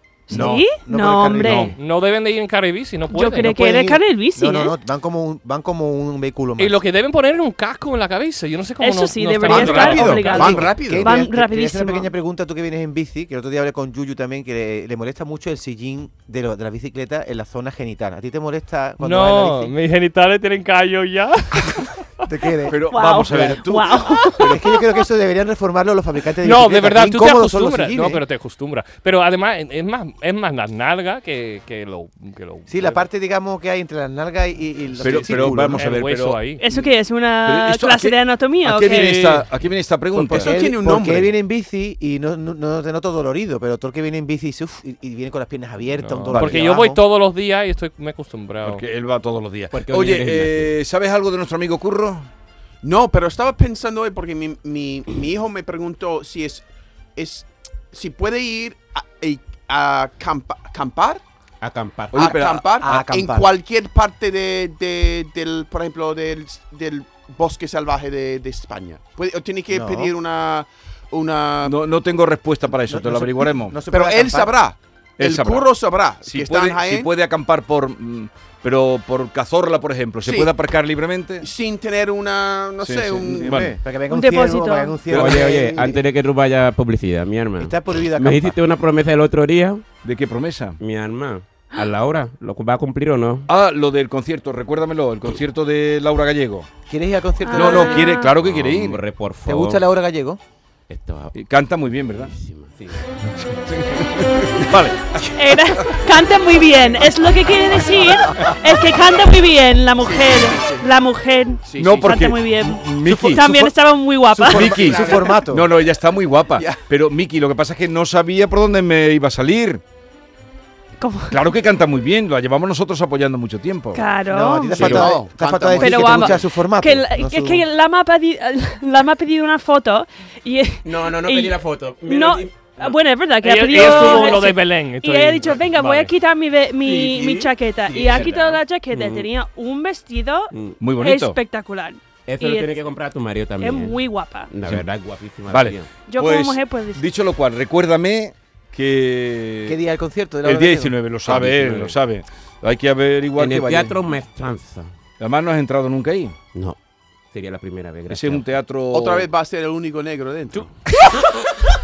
No, ¿Sí? no No, con el carril, hombre. No deben de ir en carril bici, no Yo pueden. creo no que pueden eres ir. carril bici, no, no, ¿eh? no, van como un, van como un vehículo más. Y lo que deben poner es un casco en la cabeza. Yo no sé cómo Eso no- sí, no debería están Van estar preparados. rápido, obligado. van rápido. Van Quería- quería hacer rapidísimo. una pequeña pregunta, tú que vienes en bici, que el otro día hablé con Yuyu también, que le, le molesta mucho el sillín de, lo- de la bicicleta en la zona genital. ¿A ti te molesta cuando vas No, en la bici? mis genitales tienen callo ya. ¿Te quieres? Pero Guau. vamos a ver, tú. Guau. Pero es que yo creo que eso deberían reformarlo los fabricantes de No, de bicicletas, verdad, qué tú te incómodos son los acostumbras. No, sillines. pero te acostumbras. Pero además, es más, es más las nalgas que, que lo, que lo- Sí, la parte, digamos, que hay entre las nalgas y, y- y los Pero, pero testículos, vamos ¿no? a el ver, hueso pero. ahí. ¿Eso qué es? ¿Una Pero esto, ¿a clase qué- de anatomía ¿A o qué qué? viene esta, a qué viene esta Pues pregunta? porque Eso él- tiene un Porque nombre. él viene en bici y no, no, no te noto dolorido, pero todo el que viene en bici dice, "Uf", y, y viene con las piernas abiertas, un No, dolor porque aquí yo voy abajo. todos los días y estoy me he acostumbrado. Porque él va todos los días. Porque hoy Oye, eres gimnasio. eh, ¿sabes algo de nuestro amigo Curro? No, pero estaba pensando hoy porque mi, mi- mi hijo me preguntó si es, es si puede ir a, eh, a- a campa- acampar, Acampar. Oye, a pero a- acampar, a acampar. en cualquier parte de, de- del, por ejemplo, del, del bosque salvaje de, de España. Puede, o tiene que No. pedir una, una No, no tengo respuesta para eso, No- te no lo se- averiguaremos. no se pero puede él acampar. sabrá. Él el sabrá. curro sabrá si, que está en puede, si Jaén puede acampar por. mm, Pero por Cazorla, por ejemplo, ¿se Sí. puede aparcar libremente? sin tener una, no Sí, sé, sí, un... sí, bueno. Para que venga Un un, ciervo, depósito. para que venga un ciervo. Oye, oye, Y- antes de que tú vayas a publicidad, mi hermano. eh, Está prohibido Me acampar. hiciste una promesa el otro día, ¿De qué promesa? mi hermano. A la hora, ¿lo va a cumplir o no? Ah, lo del concierto, recuérdamelo, el concierto de Laura Gallego. ¿Quieres ir al concierto? Ah. No, no, quiere, claro que quiere ir. Hombre, por favor. ¿Te gusta Laura Gallego? Esto Y Canta muy bien, ¿verdad? es sí. Vale. Era- canta muy bien. Es lo que quiere decir. Es que canta muy bien la mujer. La mujer. Sí, no, sí, porque Canta muy bien. Miki, También su estaba muy fo- guapa. su Miki. Su formato. No, no, ella está muy guapa. Ya. Pero Miki, lo que pasa es que no sabía por dónde me iba a salir. Como- Claro que canta muy bien, la llevamos nosotros apoyando mucho tiempo. Claro. No, a ti te Sí, falta, no, te canta falta decir bien. muy que te Pero gusta vamos, su formato. Que la, no es su- que la me ha pedido, la me ha pedido una foto y No, no, no Y- pedí la foto. Me no, ah, lo di- bueno es verdad que ha Ella- pedido ella estuvo en lo de Belén, y estoy- ella ha dicho venga voy a vale. quitar mi ve- mi, Sí, mi chaqueta sí, y ha es quitado verdad. la chaqueta Mm. tenía un vestido Mm, Muy bonito. espectacular Eso Y lo es- tiene que comprar tu marido es también. ¿eh? muy guapa La Sí. verdad, guapísima. Vale. tía. yo Pues, como mujer puedo decir Dicho lo cual, recuérdame que... ¿Qué día el concierto? de Laura El día Gallego? 19, lo sabe él, 19. lo sabe. Hay que averiguar En que el vaya. teatro Maestranza. Además no has entrado nunca ahí. No. Sería la primera vez. Ese es Gracias. un teatro... Otra vez va a ser el único negro dentro.